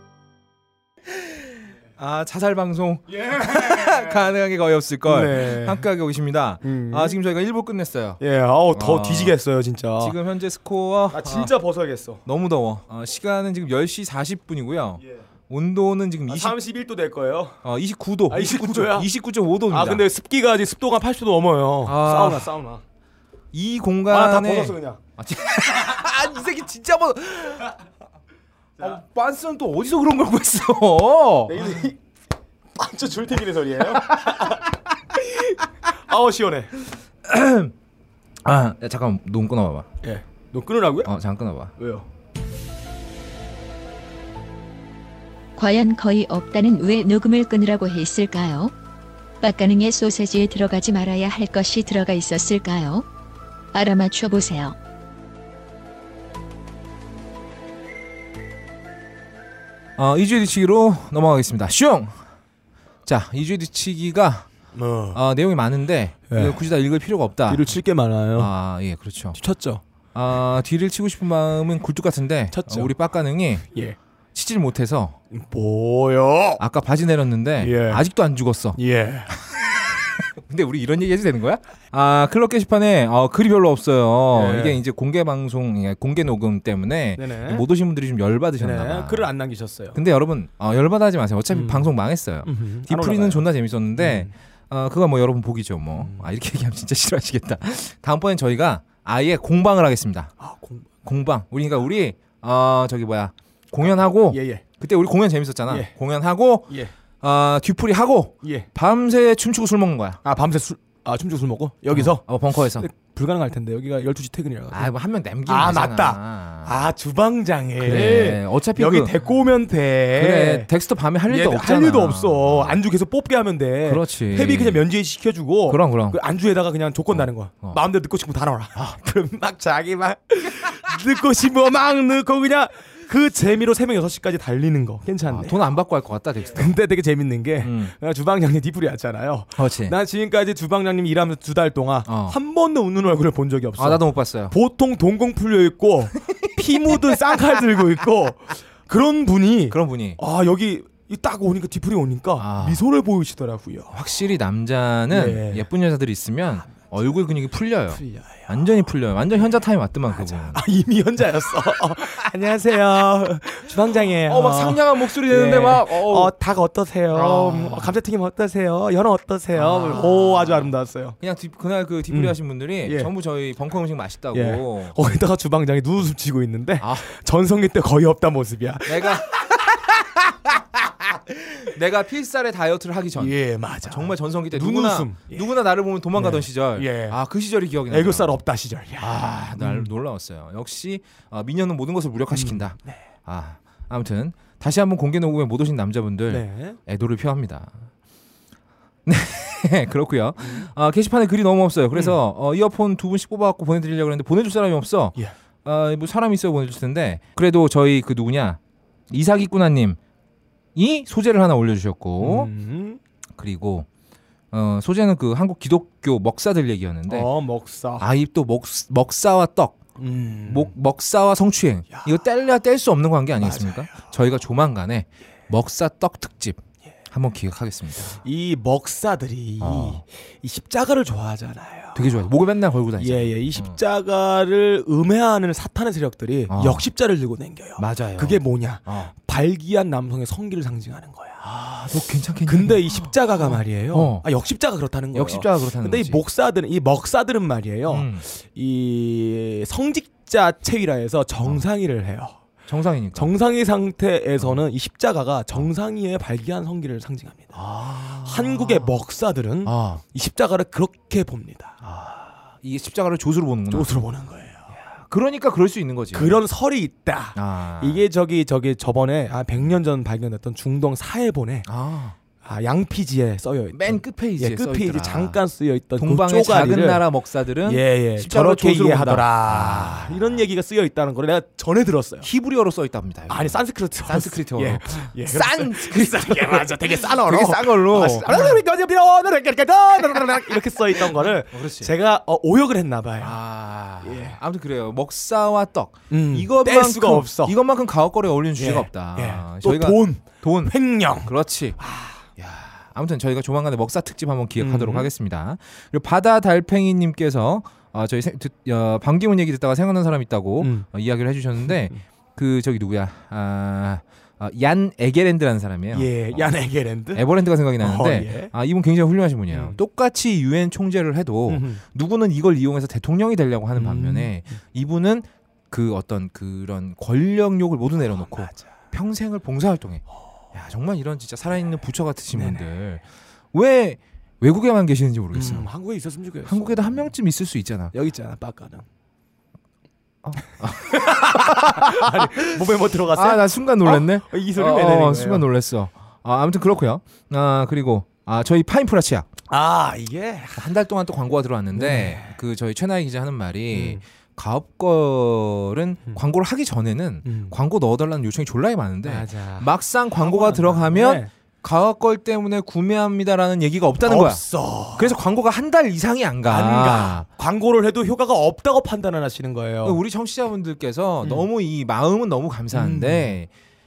아, 자살 방송 가능한 게 거의 없을 걸. 예. 네. 함께하고 계십니다. 음. 아 지금 저희가 1부 끝냈어요. 예, 아우 더 아. 뒤지겠어요 진짜. 지금 현재 스코어 아 진짜 벗어야겠어. 아, 너무 더워. 어, 시간은 지금 10시 40분이고요. 예. 온도는 지금 아, 20, 31도 될 거예요. 어, 29도, 아, 29도 야? 29.5도입니다. 아 근데 습기가 아직 습도가 80도 넘어요. 아. 사우나 사우나. 이 아나 공간에 벗었어 그냥. 아, 지- 아, 이 새끼 진짜 뭐 아, 반스는 또 어디서 그런 걸 구했어? 내일 완전 줄태기네 소리예요. 아우 시원해. 아, 야, 잠깐 눈 끊어봐봐. 예. 너 끊으라고요? 어, 잠깐 끊어봐. 왜요? 과연 거의 없다는 왜 녹음을 끊으라고 했을까요? 빡가능의 소세지에 들어가지 말아야 할 것이 들어가 있었을까요? 알아맞혀 보세요. 어, 2주의 뒤치기로 넘어가겠습니다. 슝! 자, 2주의 뒤치기가 뭐 어, 내용이 많은데 예. 이걸 굳이 다 읽을 필요가 없다. 뒤를 칠게 많아요. 아, 예, 그렇죠. 쳤죠. 아 뒤를 치고 싶은 마음은 굴뚝 같은데 쳤죠. 어, 우리 빡가능이 예. 치질 못해서 뭐요? 아까 바지 내렸는데 예. 아직도 안 죽었어. 예. 근데 우리 이런 얘기 해도 되는 거야? 아 클럽 게시판에 어, 글이 별로 없어요. 예. 이게 이제 공개 방송, 예, 공개 녹음 때문에 네네. 못 오신 분들이 좀 열받으셨나 봐. 네. 글을 안 남기셨어요. 근데 여러분 어, 열받아하지 마세요. 어차피 음. 방송 망했어요. 음, 안 디프리는 올라가요. 음. 존나 재밌었는데 어, 그건 뭐 여러분 보기죠 뭐. 아 이렇게 얘기하면 진짜 싫어하시겠다. 다음번엔 저희가 아예 공방을 하겠습니다. 아, 공... 공방. 우리 그러니까 우리 어 저기 뭐야 공연하고 예, 예. 그때 우리 공연 재밌었잖아. 예. 공연하고 예. 어, 뒤풀이 하고 예. 밤새 춤추고 술 먹는 거야. 아, 밤새 술 아, 춤추고 술 먹고 여기서 어, 벙커에서. 근데 불가능할 텐데. 여기가 12시 퇴근이라. 서 아 뭐 한 명 남기면 아, 되잖아. 맞다. 아, 주방장에. 그래. 어차피 여기 그, 데리고 오면 돼. 그래. 덱스터 밤에 예. 할 얘 일도 없잖아. 할 일도 없어. 안주 계속 뽑게 하면 돼. 그렇지. 회비 그냥 면제 시켜주고. 그럼 그럼. 그 안주에다가 그냥 조건 나는 거야. 어. 아, 마음대로 넣고 싶은 거다 넣어라. 그럼 막 자기 막 넣고 싶은 거막 넣고 그냥 그 재미로 새벽 6시까지 달리는 거. 괜찮네. 아, 돈안 받고 할 것 같다 덱스터. 근데 되게 재밌는 게 음. 어, 내가 주방장님 디프리 왔잖아요. 그렇지. 난 지금까지 주방장님 일하면서 두 달 동안 어. 한 번도 웃는 얼굴을 본 적이 없어. 아 나도 못 봤어요. 보통 동공 풀려 있고 피 묻은 쌍칼 들고 있고 그런 분이 그런 분이 아 여기 이딱 오니까 뒤풀이 오니까 아. 미소를 보이시더라고요. 확실히 남자는 예. 예쁜 여자들이 있으면 얼굴 근육이 풀려요. 풀려요. 완전히 풀려요. 완전 현자 타임 왔더만 그분. 아 이미 현자였어. 어, 안녕하세요. 주방장이에요. 어막 상냥한 목소리 예. 내는데 막 어, 어, 닭 어떠세요? 아. 음, 어, 감자튀김 어떠세요? 연어 어떠세요? 뭐, 아. 오 아주 아름다웠어요. 그냥 뒷- 그날 그 디프리 음. 하신 분들이 예. 전부 저희 벙커 음식 맛있다고 예. 거기다가 주방장이 눈웃음 치고 있는데 아. 전성기 때 거의 없다 모습이야. 내가 내가 필살의 다이어트를 하기 전 예 맞아. 정말 전성기 때 눈웃음. 누구나 예. 누구나 나를 보면 도망가던 네. 시절 예. 아 그 시절이 기억이 나요 애교살 음. 없다 시절. 야. 아날 놀라웠어요 역시 아, 미녀는 모든 것을 무력화시킨다 음. 네. 아 아무튼 다시 한번 공개 녹음에 못 오신 남자분들 네. 애도를 표합니다. 네 그렇고요. 음. 아, 게시판에 글이 너무 없어요. 그래서 어, 이어폰 두 분씩 뽑아갖고 보내드리려고 했는데 보내줄 사람이 없어. 예. 아, 뭐 사람 있어야 보내줄 텐데 그래도 저희 그 누구냐 이사기꾸나님 이 소재를 하나 올려주셨고 음. 그리고 어, 소재는 그 한국 기독교 먹사들 얘기였는데 어 먹사. 아입도 먹, 먹사와 떡, 음. 목, 먹사와 성추행 야. 이거 뗄래야 뗄 수 없는 관계 아니겠습니까? 저희가 조만간에 먹사 떡 특집 예. 한번 기획하겠습니다. 이 먹사들이 어. 이 십자가를 좋아하잖아요. 되게 좋아요. 음. 목에 맨날 걸고 다니죠. 예예, 이 십자가를 음해하는 사탄의 세력들이 어. 역십자를 들고 댕겨요. 맞아요. 그게 뭐냐? 어. 발기한 남성의 성기를 상징하는 거야. 너 괜찮겠냐? 근데 이 십자가가 말이에요. 아, 어. 아, 역십자가 그렇다는 거예요. 역십자가 그렇다는 근데 거지. 이 목사들은 어. 이 먹사들은 말이에요. 음, 이 성직자 체위라 해서 정상이를 해요. 정상이니까. 정상의 상태에서는 이 십자가가 정상이의 발기한 성기를 상징합니다. 아. 한국의 먹사들은 아. 이 십자가를 그렇게 봅니다. 이게 십자가를 조수로 보는구나. 옷으로 보는 거예요. 그러니까 그럴 수 있는 거지. 그런 설이 있다. 아. 이게 저기 저기 저번에 아 100년 전 발견됐던 중동 사해본에 아. 아 양피지에 써여 있던 맨 끝페이지에 예, 써 끝 페이지 있더라. 잠깐 쓰여 있던 동방의 그 쪼가리를 작은 나라 먹사들은 예, 예. 십자가로 저렇게 조수를 이해하더라. 본다. 아. 이런 얘기가 쓰여 있다는 걸 내가 전에 들었어요. 히브리어로 써 있답니다. 아니 산스크리트. 산스크리트어로. 예. 예. 싼 예, 맞아. 되게 싼 어로. 되게 싼 걸로. 음. 아, 씨. 이렇게 써 있던 거를 어, 그렇지. 제가 어, 오역을 했나 봐요. 아, 예. 아무튼 그래요. 먹사와 떡 음, 뗄 이것만큼 수가 없어. 이것만큼 가옥거리에 어울리는 주제가 예, 없다. 아, 예. 또 아. 저희가 돈, 돈. 횡령. 그렇지. 야, 아무튼 저희가 조만간에 먹사 특집 한번 기획하도록 음. 하겠습니다. 그리고 바다 달팽이님께서 아, 저희 생, 듣, 어, 방기문 얘기 듣다가 생각난 사람 있다고 음. 어, 이야기를 해주셨는데 그 저기 누구야? 아, 아, 얀 에게랜드라는 사람이에요. 예, 어, 야네게랜드. 에버랜드가 생각이 나는데 어, 예. 아 이분 굉장히 훌륭하신 분이에요. 음. 똑같이 유엔 총재를 해도 음. 누구는 이걸 이용해서 대통령이 되려고 하는 음. 반면에 이분은 그 어떤 그런 권력욕을 모두 내려놓고 맞아. 어. 평생을 봉사활동해. 야 정말 이런 진짜 살아있는 네. 부처 같으신 분들 왜 외국에만 계시는지 모르겠어요. 음, 한국에 있었으면 좋겠어. 한국에도 한 명쯤 있을 수 있잖아. 여기 있잖아, 빠까는. 어. 아니, 몸에 뭐 들어갔어요? 아 나 순간 놀랐네. 어, 이 소리 어, 매내는 어, 거예요. 순간 놀랐어. 아 아무튼 그렇고요. 아 그리고 아 저희 파인프라 치약 아, 이게 한 달 동안 또 광고가 들어왔는데 네. 그 저희 최나희 기자 하는 말이 음. 가업걸은 음. 광고를 하기 전에는 음. 광고 넣어달라는 요청이 졸라게 많은데 맞아. 네. 막상 광고가 들어가면 가업걸 때문에 구매합니다라는 얘기가 없다는 거야. 없어. 그래서 아. 광고가 한 달 이상이 안 가. 안 가. 광고를 해도 효과가 없다고 판단을 하시는 거예요. 그 그러니까 우리 청취자분들께서 음. 너무 이 마음은 너무 감사한데